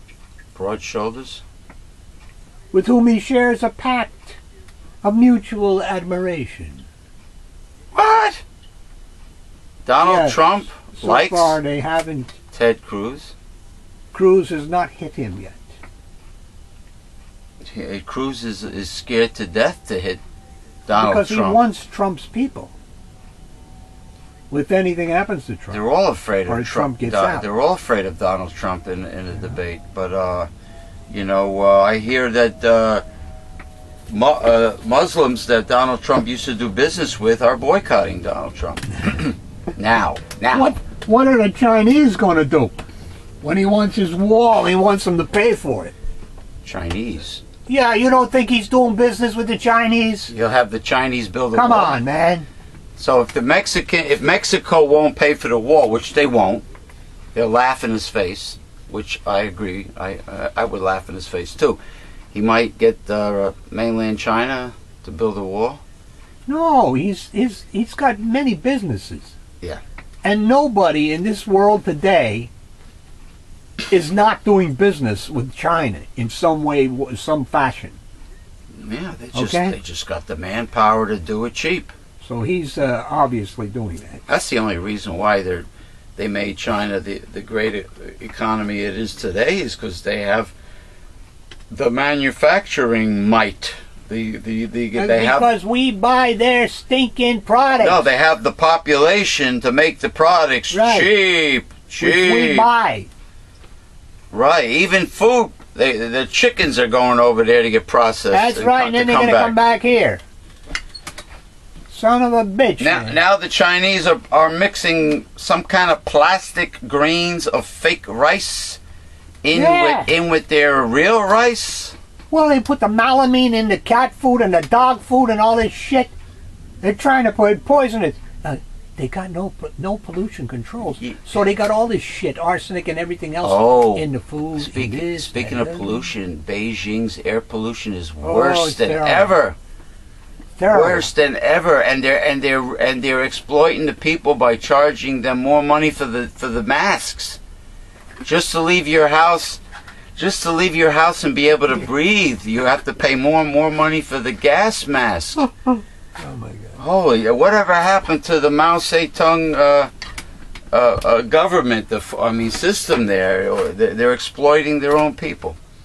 Broad shoulders. with whom he shares a pact of mutual admiration. What? Donald Yes. Trump So likes far, they haven't. Ted Cruz. Cruz has not hit him yet. He- Cruz is, is scared to death to hit Donald Trump. because Trump. he wants Trump's people. If anything happens to Trump, They're all afraid of Trump gets Don- out. They're all afraid of Donald Trump in in a debate. But uh, you know, uh, I hear that uh, mu- uh, Muslims that Donald Trump used to do business with are boycotting Donald Trump now. Now, what what are the Chinese going to do? When he wants his wall, he wants them to pay for it. Chinese. Yeah, you don't think he's doing business with the Chinese? You'll have the Chinese build a wall. Come wall. on, man. So if the Mexican, if Mexico won't pay for the wall, which they won't, they'll laugh in his face. Which I agree. I uh, I would laugh in his face too. He might get uh, mainland China to build a wall. No, he's he's he's got many businesses. Yeah. And nobody in this world today is not doing business with China in some way, some fashion. Yeah, they just Okay. they just got the manpower to do it cheap. So he's uh, obviously doing that. That's the only reason why they they made China the the great economy it is today is because they have the manufacturing might. The the, the they have because we buy their stinking products, no, they have the population to make the products Right. cheap, which we buy. Right, even food. They, the chickens are going over there to get processed. That's and right, and then they're going to come back here. Son of a bitch. Now, man. now the Chinese are, are mixing some kind of plastic grains of fake rice in Yeah. with in with their real rice. Well, they put the melamine in the cat food and the dog food and all this shit. They're trying to put poison it. They got no no pollution controls, Ye- so they got all this shit, arsenic and everything else Oh, in the food. and Speaking this speaking and of pollution, Beijing's air pollution is Oh, worse it's than terrible. ever. Terrible. Worse than ever, and they're and they're and they're exploiting the people by charging them more money for the for the masks, just to leave your house, just to leave your house and be able to breathe. You have to pay more and more money for the gas mask. Oh my god. Holy, whatever happened to the Mao Zedong uh, uh, uh, government? The I mean system there. They're, exploiting their own people.